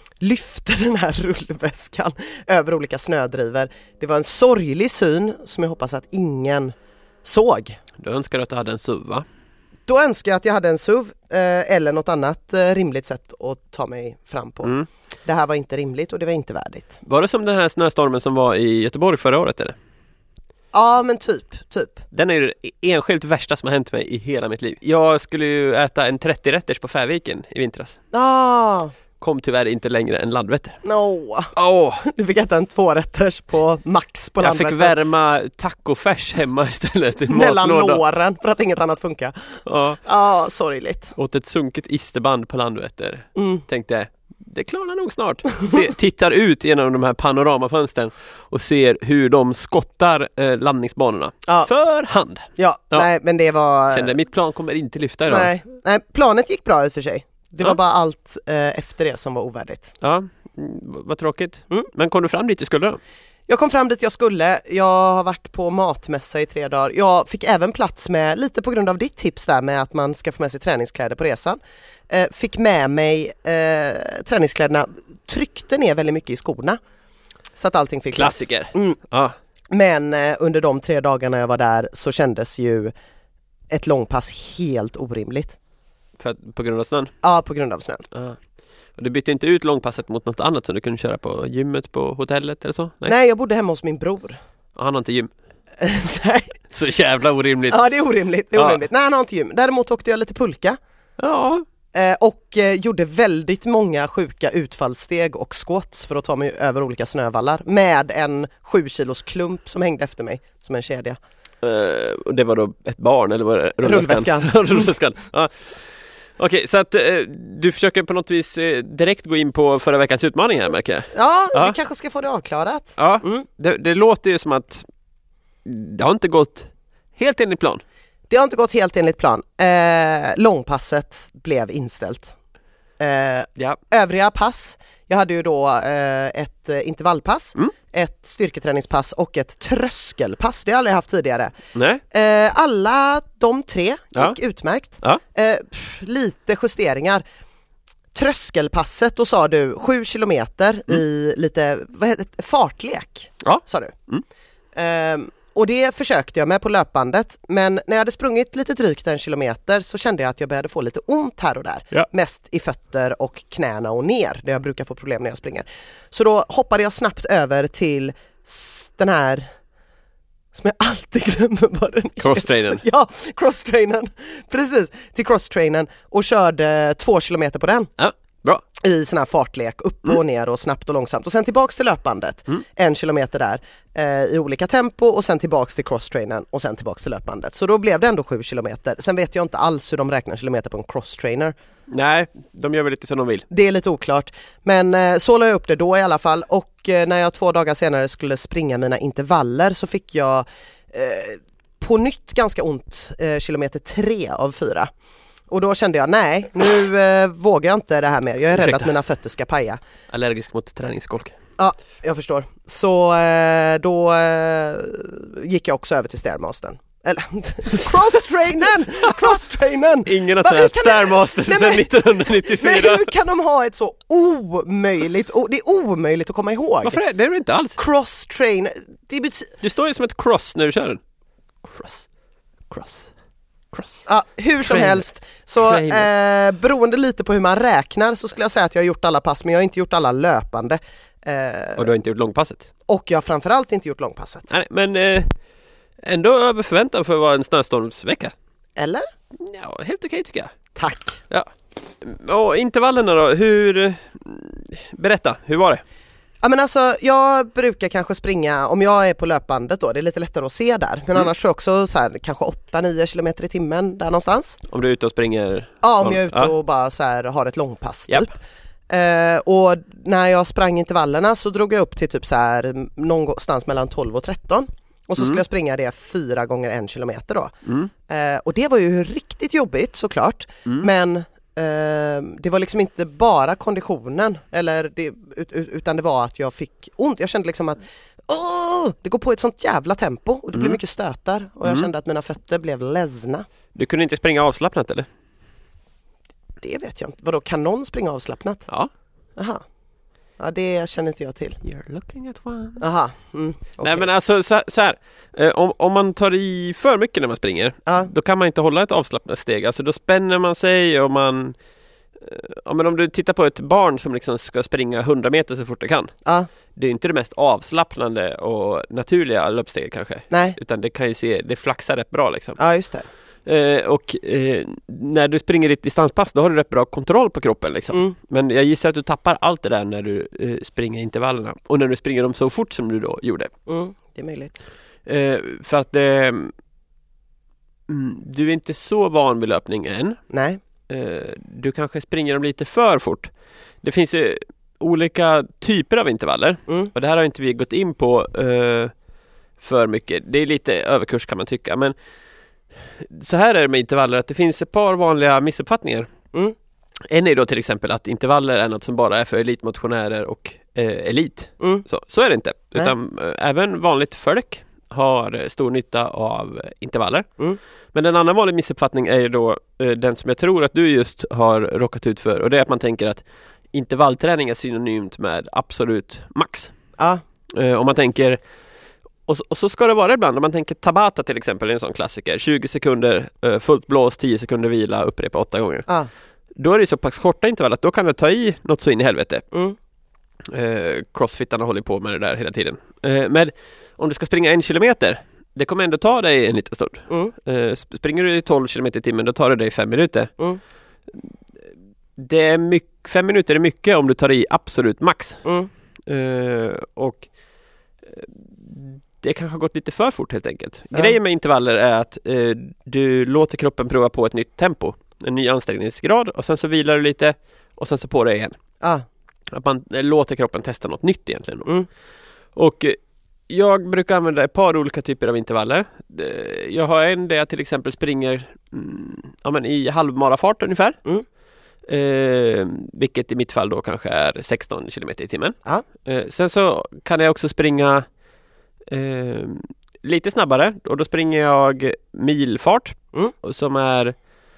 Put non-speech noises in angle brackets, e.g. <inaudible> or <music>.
lyfte <laughs> den här rullväskan över olika snödrivor. Det var en sorglig syn som jag hoppas att ingen såg. Du önskar att du hade en SUV va? Då önskar jag att jag hade en SUV eh, eller något annat eh, rimligt sätt att ta mig fram på. Mm. Det här var inte rimligt och det var inte värdigt. Var det som den här snöstormen som var i Göteborg förra året eller? Ja men typ, typ. Den är ju det enskilt värsta som har hänt mig i hela mitt liv. Jag skulle ju äta en 30-rätters på Färviken i vintras. Ah, Kom tyvärr inte längre än Landvetter. no. Åh, Du fick äta en tvårätters på Max på jag fick Landvetter. värma tacofärs hemma <laughs> istället i Mellan matlådan. låren för att inget annat funkar. Ja, Ja, ah, sorgligt. åt ett sunkigt isterband på Landvetter. Mm. Tänkte, det klarar nog snart. <laughs> Se, tittar ut genom de här panoramafönstren och ser hur de skottar eh, landningsbanorna. Ja. För hand. Ja, Ja. nej men det var... Kände, mitt plan kommer inte lyfta idag. nej. nej, planet gick bra i och för sig. Det Ja. var bara allt eh, efter det som var ovärdigt. Ja, mm, v- vad tråkigt. Mm. Men kom du fram dit du skulle då? Jag kom fram dit jag skulle, jag har varit på matmässa i tre dagar. Jag fick även plats med, lite på grund av ditt tips där med att man ska få med sig träningskläder på resan. Eh, fick med mig eh, träningskläderna, tryckte ner väldigt mycket i skorna. Så att allting fick plats. Klassiker. Mm. Ja, Men eh, under de tre dagarna jag var där så kändes ju ett långpass helt orimligt. för att, på grund av snön. Ja, på grund av snön. Ja. Och du bytte inte ut långpasset mot något annat som du kunde köra på gymmet, på hotellet eller så? Ah, Nej, jag bodde hemma hos min bror. <laughs> Han har inte gym. <laughs> Nej, Så jävla orimligt. Ja, ja det är orimligt. Det är Ja. orimligt. Nej, han har inte gym. Däremot åkte jag lite pulka. Eh, och eh, gjorde väldigt många sjuka utfallssteg och squats för att ta mig över olika snövallar med en 7 kilos klump som hängde efter mig som en kedja. Eh, och det var då ett barn eller var det Rullväskan. <laughs> Rullväskan. Ja. Okej, så att eh, du försöker på något vis eh, direkt gå in på förra veckans utmaning här märker jag. Ja, Ja. vi kanske ska få det avklarat. Ja, Mm. det, det låter ju som att det har inte gått helt enligt plan. Det har inte gått helt enligt plan. Eh, långpasset blev inställt. Eh, Ja. övriga pass, jag hade ju då eh, ett eh, intervallpass, Mm. ett styrketräningspass och ett tröskelpass. Det har jag aldrig haft tidigare. <laughs> Nej. Eh, alla de tre gick Ja. utmärkt. Ja. Eh, pff, lite justeringar. tröskelpasset, då sa du 7 kilometer i lite vad heter, det? fartlek. Mm. Ja. Sa du. Mm. Ehm, och det försökte jag med på löpbandet men när jag hade sprungit lite drygt en kilometer så kände jag att jag började få lite ont här och där. Ja. Mest i fötter och knäna och ner där jag brukar få problem när jag springer. Så då hoppade jag snabbt över till s- den här som jag alltid <laughs> glömmer vad den heter. Crosstrainern. <laughs> Ja, crosstrainern. Precis, till crosstrainern och körde två kilometer på den Ja, bra. i sån här fartlek, upp och ner och snabbt och långsamt och sen tillbaks till löpandet, en kilometer där eh, i olika tempo och sen tillbaks till crosstrainern och sen tillbaks till löpandet. Så då blev det ändå sju kilometer. Sen vet jag inte alls hur de räknar kilometer på en crosstrainer. Nej, de gör väl lite som de vill. Det är lite oklart men eh, så la jag upp det då i alla fall och eh, när jag två dagar senare skulle springa mina intervaller så fick jag eh, på nytt ganska ont eh, kilometer tre av fyra. Och då kände jag nej, nu eh, vågar jag inte det här mer. Jag är rädd Ursäkta. att mina fötter ska paja. Allergisk mot träningsskolk. Ja, jag förstår. Så eh, då eh, gick jag också över till Stairmastern. Eller <laughs> crosstrainern! <laughs> Crosstrainern! Ingen har Va, hur tränat kan det- Stairmaster Nej, men- sedan 1994. Men hur kan de ha ett så omöjligt, o- det är omöjligt att komma ihåg. Varför är det? Det är det inte alls. Crosstrainer, det betyder, Du står ju som ett cross när du kör den. Cross. Cross. Cross. ja, hur som Trainer. helst. Så Trainer. eh, beroende lite på hur man räknar så skulle jag säga att jag har gjort alla pass men jag har inte gjort alla löpande. Eh, Och du har inte gjort långpasset. och jag har framförallt inte gjort långpasset. Nej, men eh, ändå över förväntan för att vara en snöstormsvecka. Eller? Ja, helt okej tycker jag. Tack! Mm, Och intervallerna då, hur... eh, Berätta, hur var det? Ja men alltså jag brukar kanske springa, om jag är på löpbandet då, det är lite lättare att se där. Mm. Men annars så också så här, kanske 8-9 kilometer i timmen där någonstans. Om du är ute och springer... Ja om Ja. jag är ute och bara så här, har ett långpass Japp. typ. Eh, och när jag sprang intervallerna så drog jag upp till typ så här m- någonstans mellan 12 och 13. Och så skulle jag springa det fyra gånger en kilometer då. Mm. Eh, och det var ju riktigt jobbigt såklart. Men eh, det var liksom inte bara konditionen eller det, ut, ut, utan det var att jag fick ont. Jag kände liksom att Åh, det går på ett sånt jävla tempo och det Mm. blir mycket stötar och jag kände att mina fötter blev ledsna. Du kunde inte springa avslappnat eller? Det vet jag inte. Vadå, kan någon springa avslappnat? Ja. Aha. Ja det känner inte jag till. You're looking at one. Aha. Mm. okej. Nej men alltså så, så här. Eh, om, om man tar i för mycket när man springer Ja. då kan man inte hålla ett avslappnat steg. Alltså då spänner man sig och man... eh, Ja, men om du tittar på ett barn som liksom ska springa 100 meter så fort det kan. Ja, Det är inte det mest avslappnande och naturliga löpsteget kanske. nej. Utan det kan ju se, det flaxar rätt bra liksom. Ja just det. Eh, och eh, när du springer ditt distanspass då har du rätt bra kontroll på kroppen liksom. Mm. Men jag gissar att du tappar allt det där när du eh, springer intervallerna. Och när du springer dem så fort som du då gjorde. Mm. Det är möjligt. Eh, för att eh, mm, du är inte så van vid löpning än. Nej. Eh, du kanske springer dem lite för fort. Det finns ju olika typer av intervaller Mm. och det här har inte vi gått in på eh, för mycket. Det är lite överkurs kan man tycka men så här är det med intervaller att det finns ett par vanliga missuppfattningar. Mm. En är då till exempel att intervaller är något som bara är för elitmotionärer och eh, elit. Mm. Så, så är det inte. Nej. Utan eh, även vanligt folk har eh, stor nytta av eh, intervaller. Mm. Men en annan vanlig missuppfattning är ju då eh, den som jag tror att du just har råkat ut för och det är att man tänker att intervallträning är synonymt med absolut max. Ja. Eh, Om man tänker och så, och så ska det vara ibland om man tänker Tabata till exempel, är en sån klassiker. 20 sekunder eh, fullt blås, 10 sekunder vila, upprepa åtta gånger. Ja. Då är det så pass korta intervall att då kan du ta i något så in i helvete. Mm. Eh, crossfittarna håller på med det där hela tiden. Eh, men om du ska springa en kilometer, det kommer ändå ta dig en liten stund. Mm. Eh, sp- springer du i 12 kilometer i timmen, då tar det dig fem minuter. Mm. Det är mycket, fem minuter är mycket om du tar i absolut max. Mm. Eh, och eh, det kanske har gått lite för fort helt enkelt. Ja. Grejen med intervaller är att eh, du låter kroppen prova på ett nytt tempo, en ny ansträngningsgrad och sen så vilar du lite och sen så på dig igen. Ja. Att man eh, låter kroppen testa något nytt egentligen. Mm. Och eh, jag brukar använda ett par olika typer av intervaller. Eh, Jag har en där jag till exempel springer mm, ja, men i halvmarafart ungefär. Mm. Eh, vilket i mitt fall då kanske är 16 kilometer i timmen. Ja. Eh, sen så kan jag också springa eh, lite snabbare och då springer jag milfart Mm. och som är ja,